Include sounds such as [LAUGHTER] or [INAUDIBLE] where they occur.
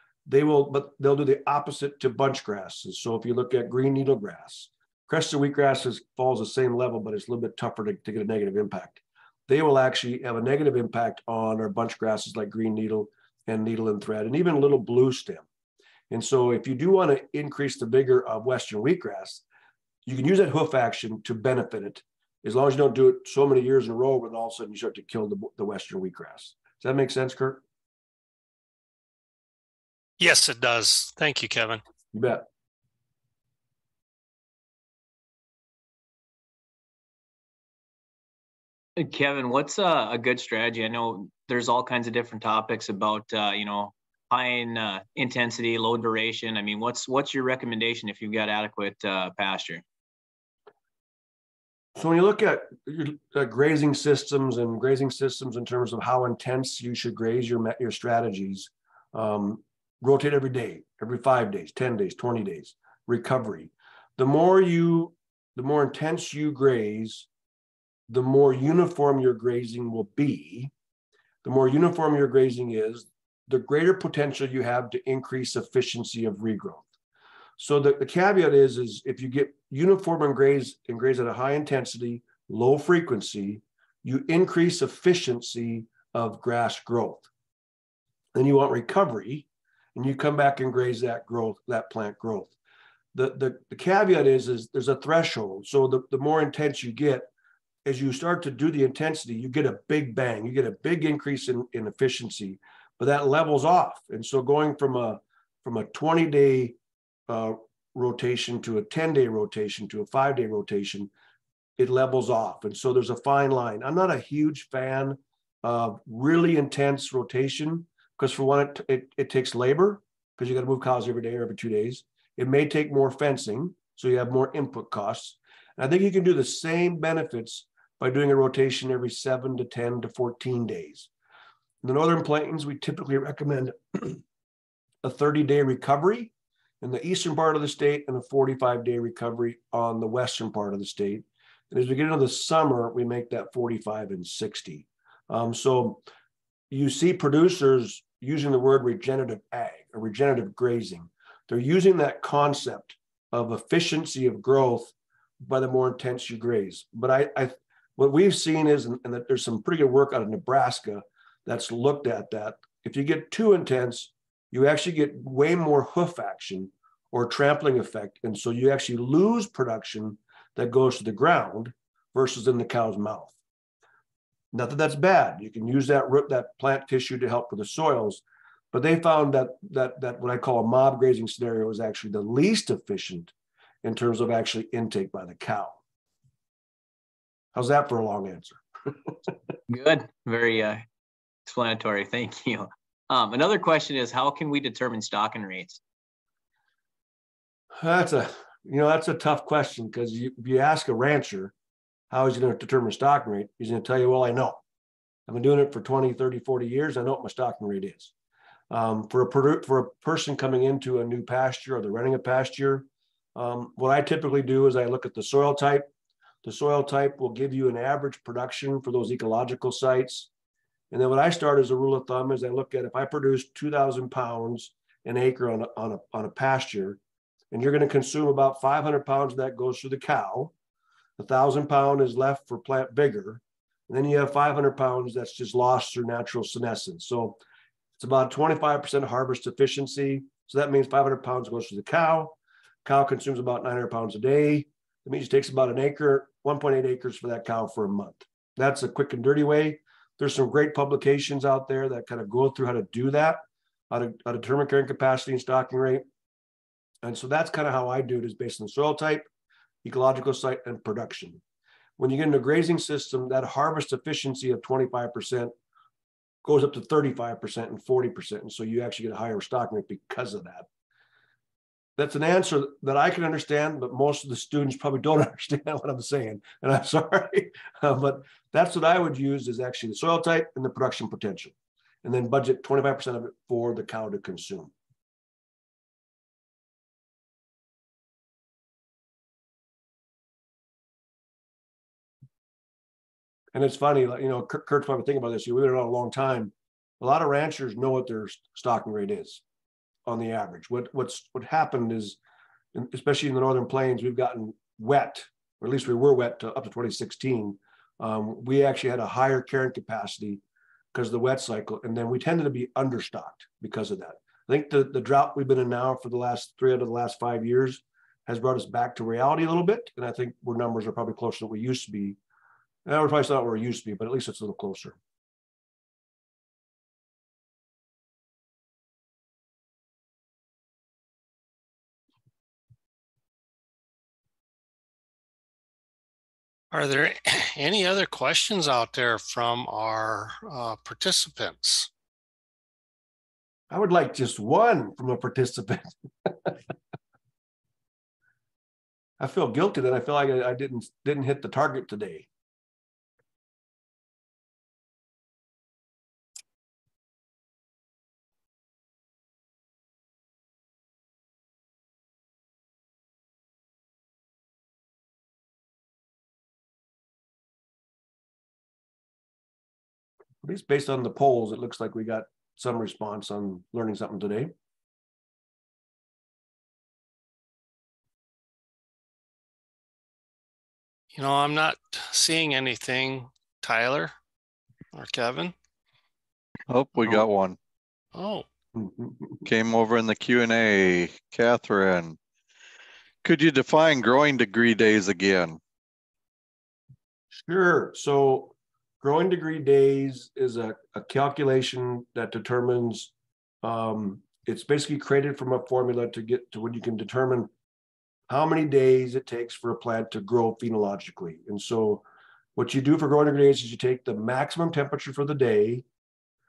They will, but they'll do the opposite to bunch grasses. So if you look at green needle grass, crested wheatgrass is, falls the same level, but it's a little bit tougher to, to get a negative impact. They will actually have a negative impact on our bunch grasses like green needle and needle and thread, and even a little blue stem. And so if you do want to increase the vigor of Western wheatgrass, you can use that hoof action to benefit it, as long as you don't do it so many years in a row, when all of a sudden you start to kill the, the Western wheatgrass. Does that make sense, Kurt? Yes, it does. Thank you, Kevin. You bet. Kevin, what's a, a, good strategy? I know there's all kinds of different topics about uh, you know high in uh, intensity, low duration. I mean, what's what's your recommendation if you've got adequate uh, pasture? So when you look at uh, grazing systems and grazing systems in terms of how intense you should graze your your strategies, um, rotate every day, every five days, ten days, twenty days. Recovery. The more you, the more intense you graze, the more uniform your grazing will be, the more uniform your grazing is, the greater potential you have to increase efficiency of regrowth. So the, the caveat is, is if you get uniform and graze and graze at a high intensity, low frequency, you increase efficiency of grass growth. Then you want recovery, and you come back and graze that growth, that plant growth. The, the, the caveat is, is there's a threshold. So the, the more intense you get, as you start to do the intensity, you get a big bang, you get a big increase in, in efficiency, but that levels off. And so going from a from a 20 day uh, rotation to a 10 day rotation to a five day rotation, it levels off. And so there's a fine line. I'm not a huge fan of really intense rotation because for one, it, it, it takes labor because you got to move cows every day or every two days. It may take more fencing, so you have more input costs. And I think you can do the same benefits by doing a rotation every seven to 10 to 14 days. In the Northern Plains, we typically recommend [CLEARS THROAT] a 30 day recovery in the eastern part of the state and a 45 day recovery on the western part of the state. And as we get into the summer, we make that 45 and 60. Um, so you see producers using the word regenerative ag or regenerative grazing. They're using that concept of efficiency of growth by the more intense you graze. But I, I what we've seen is, and that there's some pretty good work out of Nebraska that's looked at that. If you get too intense, you actually get way more hoof action or trampling effect. And so you actually lose production that goes to the ground versus in the cow's mouth. Not that that's bad. You can use that root, that plant tissue to help with the soils, but they found that that that what I call a mob grazing scenario is actually the least efficient in terms of actually intake by the cow. How's that for a long answer? [LAUGHS] Good. Very uh, explanatory. Thank you. Um, another question is how can we determine stocking rates? That's a you know that's a tough question because you, if you ask a rancher how is he going to determine stocking rate, he's going to tell you, well, I know. I've been doing it for 20, 30, 40 years. I know what my stocking rate is. Um, for a for a person coming into a new pasture or they're renting a pasture, um, what I typically do is I look at the soil type, the soil type will give you an average production for those ecological sites. And then what I start as a rule of thumb is I look at if I produce 2,000 pounds an acre on a, on a, on a pasture, and you're going to consume about 500 pounds that goes through the cow, a thousand pound is left for plant vigor, and then you have 500 pounds that's just lost through natural senescence. So it's about 25% harvest efficiency. So that means 500 pounds goes to the cow. Cow consumes about 900 pounds a day. That means it takes about an acre 1.8 acres for that cow for a month. That's a quick and dirty way. There's some great publications out there that kind of go through how to do that, how to, how to determine carrying capacity and stocking rate. And so that's kind of how I do it is based on soil type, ecological site, and production. When you get into a grazing system, that harvest efficiency of 25% goes up to 35% and 40%. And so you actually get a higher stocking rate because of that that's an answer that I can understand, but most of the students probably don't [LAUGHS] understand what I'm saying. And I'm sorry, [LAUGHS] uh, but that's what I would use is actually the soil type and the production potential. And then budget 25% of it for the cow to consume. And it's funny, you know, Kurt's probably thinking about this. We've been around a long time. A lot of ranchers know what their stocking rate is on the average. What what's what happened is, especially in the northern plains, we've gotten wet, or at least we were wet to, up to 2016. Um, we actually had a higher carrying capacity because of the wet cycle. And then we tended to be understocked because of that. I think the, the drought we've been in now for the last three out of the last five years has brought us back to reality a little bit. And I think our numbers are probably closer to what we used to be. And we're probably not where we used to be, but at least it's a little closer. Are there [CLEARS THROAT] any other questions out there from our uh, participants? I would like just one from a participant. [LAUGHS] I feel guilty that I feel like I, I didn't didn't hit the target today. At least based on the polls, it looks like we got some response on learning something today. You know, I'm not seeing anything, Tyler or Kevin. Oh, we oh. got one. Oh, [LAUGHS] Came over in the Q and A. Catherine, could you define growing degree days again? Sure. So growing degree days is a, a calculation that determines um, it's basically created from a formula to get to when you can determine how many days it takes for a plant to grow phenologically. And so what you do for growing degree days is you take the maximum temperature for the day